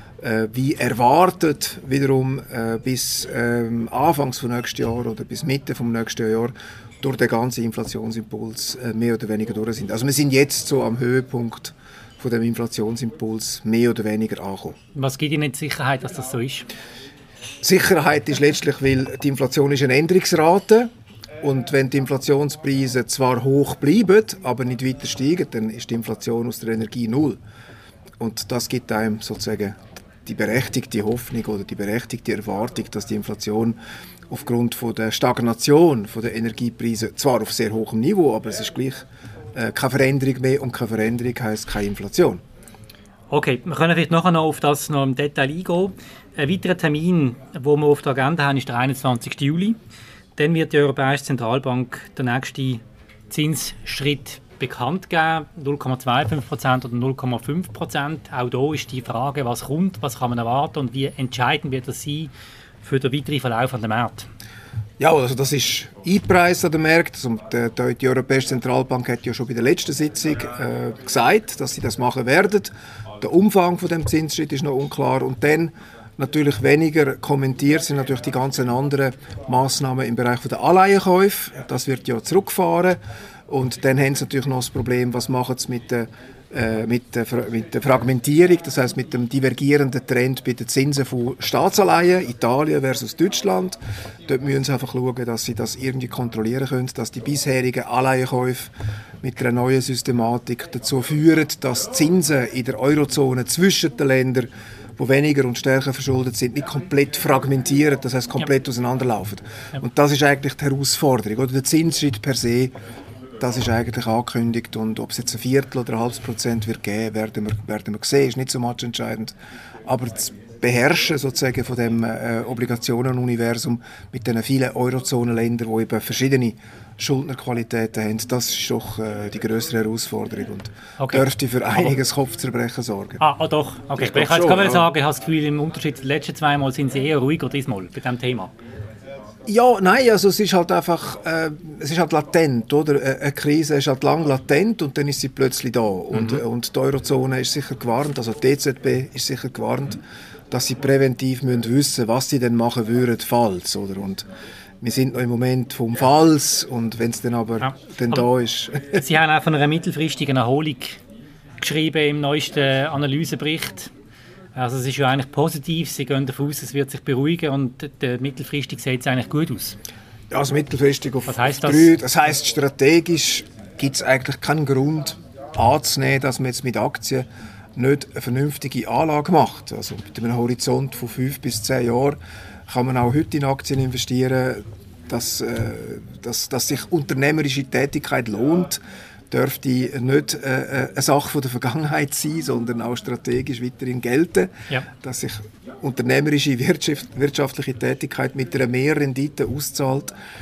äh, wie erwartet wiederum äh, bis ähm, Anfangs von nächsten Jahr oder bis Mitte vom nächsten Jahr durch den ganzen Inflationsimpuls äh, mehr oder weniger durch sind. Also wir sind jetzt so am Höhepunkt von dem Inflationsimpuls mehr oder weniger angekommen. Was gibt Ihnen die Sicherheit, dass das so ist? Sicherheit ist letztlich, weil die Inflation ist eine Änderungsrate und wenn die Inflationspreise zwar hoch bleiben, aber nicht weiter steigen, dann ist die Inflation aus der Energie null. Und das gibt einem sozusagen die berechtigte Hoffnung oder die berechtigte Erwartung, dass die Inflation aufgrund von der Stagnation von der Energiepreise zwar auf sehr hohem Niveau, aber es ist gleich äh, keine Veränderung mehr und keine Veränderung heißt keine Inflation. Okay, wir können vielleicht nachher noch auf das noch im Detail eingehen. Ein weiterer Termin, den wir auf der Agenda haben, ist der 21. Juli. Dann wird die Europäische Zentralbank den nächsten Zinsschritt bekannt geben, 0,25% oder 0,5%. Auch da ist die Frage, was kommt, was kann man erwarten und wie entscheidend wird das sein für den weiteren Verlauf an den Markt. Ja, also das ist eingepreist an den Märkten. Also die, die, Europäische Zentralbank hat ja schon bei der letzten Sitzung äh, gesagt, dass sie das machen werden. Der Umfang von dem Zinsschritt ist noch unklar und dann natürlich weniger kommentiert sind natürlich die ganzen anderen Maßnahmen im Bereich der Anleihenkäufe. Das wird ja zurückgefahren und dann haben sie natürlich noch das Problem, was machen sie mit der äh, mit der, mit der Fragmentierung, das heißt mit dem divergierenden Trend bei den Zinsen von Staatsanleihen, Italien versus Deutschland. Dort müssen sie einfach schauen, dass sie das irgendwie kontrollieren können, dass die bisherigen Anleihenkäufe mit einer neuen Systematik dazu führen, dass Zinsen in der Eurozone zwischen den Ländern die weniger und stärker verschuldet sind, nicht komplett fragmentieren, das heißt komplett auseinanderlaufen. Und das ist eigentlich die Herausforderung. Oder der Zinsschritt per se, das ist eigentlich angekündigt und ob es jetzt ein Viertel oder ein halbes Prozent wird geben, werden wir, werden wir sehen, ist nicht so much entscheidend. Aber das Beherrschen sozusagen von dem äh, Obligationenuniversum mit den vielen Eurozonenländern, die eben verschiedene Schuldnerqualitäten haben, das ist doch äh, die größere Herausforderung und okay. dürfte für einiges Aber, Kopfzerbrechen sorgen. Ah, oh doch. Okay. Ich, ich kann jetzt schon, sagen, ich habe das Gefühl, im Unterschied zu den letzten zwei Mal sind Sie eher ruhiger diesmal bei diesem Thema. Ja, nein, also es ist halt einfach, äh, es ist halt latent, oder? Äh, eine Krise ist halt lang latent und dann ist sie plötzlich da. Und, mhm. und die Eurozone ist sicher gewarnt, also die EZB ist sicher gewarnt, dass sie präventiv müssen wissen was sie denn machen würden, falls, oder? Und wir sind noch im Moment vom Falls und wenn es dann aber, ja. dann aber da ist... sie haben auch von einer mittelfristigen Erholung geschrieben im neuesten Analysebericht also es ist ja eigentlich positiv, Sie gehen davon aus, es wird sich beruhigen und der mittelfristig sieht es eigentlich gut aus. Ja, also mittelfristig auf, Was heißt das? Drei, das heißt strategisch gibt es eigentlich keinen Grund anzunehmen, dass man jetzt mit Aktien nicht eine vernünftige Anlage macht. Also mit einem Horizont von fünf bis zehn Jahren kann man auch heute in Aktien investieren, dass, äh, dass, dass sich unternehmerische Tätigkeit lohnt dürfte nicht äh, äh, eine Sache von der Vergangenheit sein, sondern auch strategisch weiterhin gelten, ja. dass sich unternehmerische wirtschaftliche Tätigkeit mit einer Mehrrendite auszahlt.